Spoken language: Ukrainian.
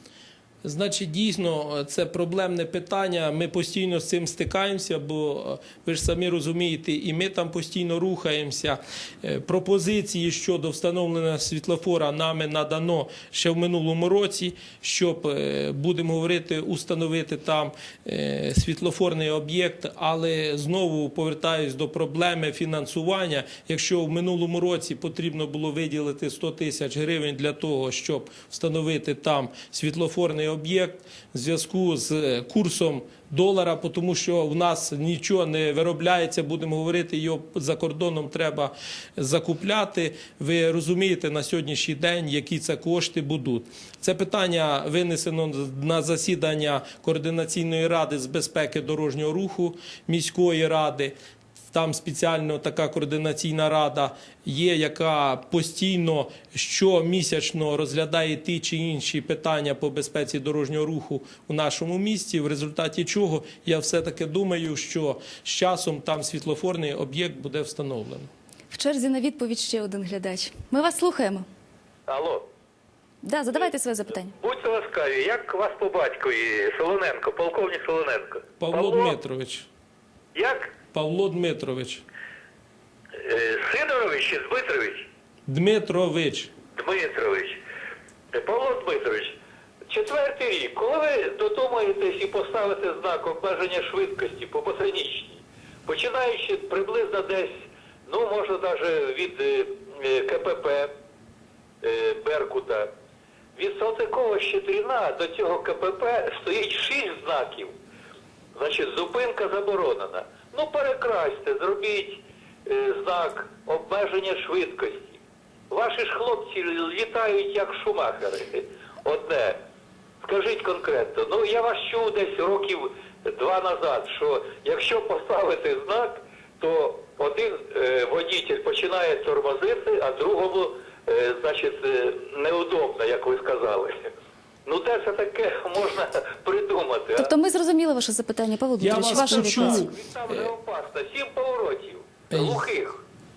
Значить, дійсно, це проблемне питання. Ми постійно з цим стикаємося, бо е, ви ж самі розумієте, і ми там постійно рухаємося. Е, Пропозиції щодо встановлення світлофора нами надано ще в минулому році, щоб е, будемо говорити, установити там світлофорний об'єкт, але знову повертаюсь до проблеми фінансування. Якщо в минулому році потрібно було виділити 100 тисяч гривень для того, щоб встановити там світлофорний об'єкт в зв'язку з е, курсом долара, тому що в нас нічого не виробляється, будемо говорити, його за кордоном треба закупляти. Ви розумієте на сьогоднішній день, які це кошти будуть. Це питання винесено на засідання координаційної ради з безпеки дорожнього руху міської ради. Там спеціально така координаційна рада є, яка постійно щомісячно розглядає ті чи інші питання по безпеці дорожнього руху у нашому місті. В результаті чого я все-таки думаю, що з часом там світлофорний об'єкт буде встановлено. В черзі на відповідь ще один глядач. Ми вас слухаємо. Алло. Да, задавайте своє запитання. Будьте ласкаві, як вас по батькові Солоненко, полковник Солоненко? Павло Дмитрович. Павло Дмитрович. Е, Сидорович чи Дмитрович? Дмитрович. Дмитрович. Е, Павло Дмитрович, четвертий рік, коли ви додумаєтесь і поставите знак обмеження швидкості по ботанічній, починаючи приблизно десь, ну, може навіть від е, КПП Беркута, від Салтикова Щедріна до цього КПП стоїть шість знаків. Значить, зупинка заборонена. Ну, перекрасьте, зробіть е, знак обмеження швидкості. Ваші ж хлопці літають як шумахери. Одне. Скажіть конкретно, ну я вас чув десь років два назад, що якщо поставити знак, то один е, водитель починає тормозити, а другому, е, значить, е, неудобно, як ви сказали. Ну де це таке можна придумати? Тобто ми зрозуміли ваше запитання, Павло Я Дмитрович, вас ваша почув. відповідь. Там вже опасно, сім поворотів, глухих.